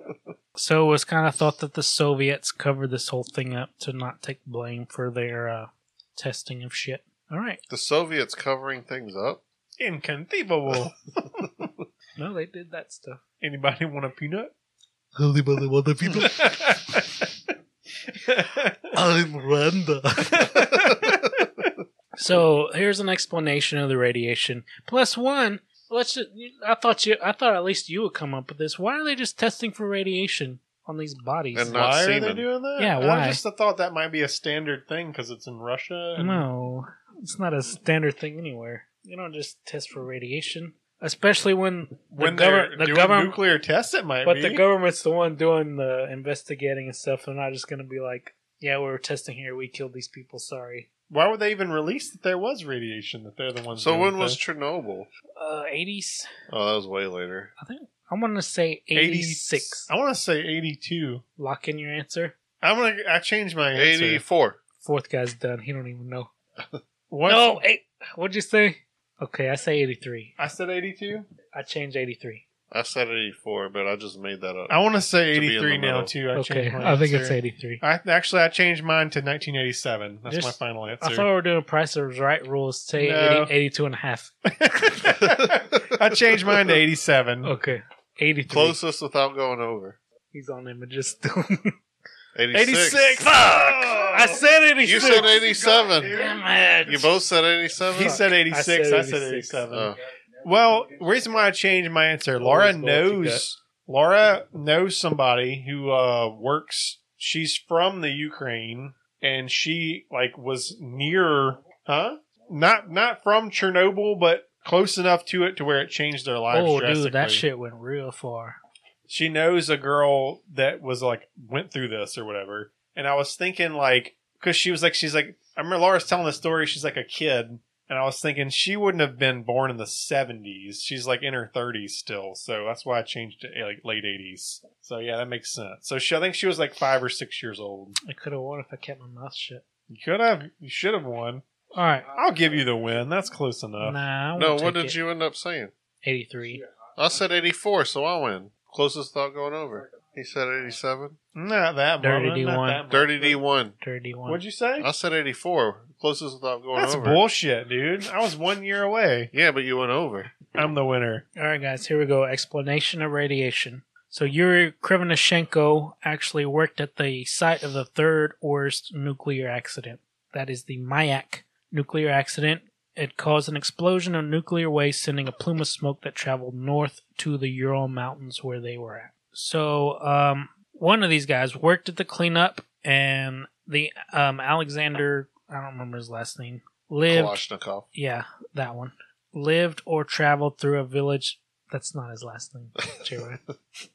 so it was kind of thought that the Soviets covered this whole thing up to not take blame for their uh, testing of shit. All right. The Soviets covering things up. Inconceivable. No, they did that stuff. Anybody want a peanut? So here's an explanation of the radiation. Plus one. Let's. Just, I thought you. I thought at least you would come up with this. Why are they just testing for radiation on these bodies? And not Why are they semen. doing that? Yeah, I why? just thought that might be a standard thing because it's in Russia. and- No, it's not a standard thing anywhere. You don't just test for radiation, especially when the When gover- they're the doing government, nuclear tests, it might but be. the government's the one doing the investigating and stuff. They're not just going to be like, "Yeah, we were testing here. We killed these people. Sorry." Why would they even release that there was radiation? That they're the ones. So doing when the was test? Chernobyl? Uh, eighties. Oh, that was way later. I think I'm going to say eighty-six. I want to say eighty-two. Lock in your answer. I'm gonna. I changed my answer. Eighty-four. Fourth guy's done. He don't even know. What? No, eight. What'd you say? Okay, I say eighty-three. I said eighty-two. I changed eighty-three. I said eighty-four, but I just made that up. I want to say To be in the eighty-three now middle. too. I okay, changed my I think it's answer. eighty-three. I actually I changed mine to 1987. That's Just- my final answer. I thought we were doing Price is Right rules. Say No. 80, 82 and a half. I changed mine to 87. Okay. 83. Closest without going over. He's on images still. Eighty-six. 86. Fuck! I said 86. You said eighty-seven. Damn it. You both said eighty-seven. He said 86. I said 87. Oh. Well, reason why I changed my answer, Laura Always go with your knows Laura knows somebody who uh, works. She's from the Ukraine, and she like was near, huh? Not not from Chernobyl, but close enough to it to where it changed their lives. oh, dude, that drastically. shit went real far. she knows a girl that was like went through this or whatever. And I was thinking like because she was like she's like I remember Laura's telling the story. She's like a kid, and I was thinking she wouldn't have been born in the seventies. She's like in her thirties still, so that's why I changed to like late eighties. So yeah, that makes sense. So she, I think she was like five or six years old. I could have won if I kept my mouth shut. You could have, you should have won. All right. I'll give you the win. That's close enough. nah. I No, what did you end up saying? 83. I said 84, so I win. Closest thought going over. He said 87. Not that Dirty Mama, not D1. that Mama. Dirty D1. 31. What'd you say? I said 84. Closest without going That's over. bullshit, dude. I was one year away. yeah, but you went over. I'm the winner. All right, guys, here we go. Explanation of radiation. So Yuri Krivonishenko actually worked at the site of the third worst nuclear accident. That is the Mayak nuclear accident. It caused an explosion of nuclear waste, sending a plume of smoke that traveled north to the Ural Mountains where they were at. So um, one of these guys worked at the cleanup, and the um, Alexander, I don't remember his last name, lived Kalashnikov. yeah, that one. Lived or traveled through a village. That's not his last name. J-Rod.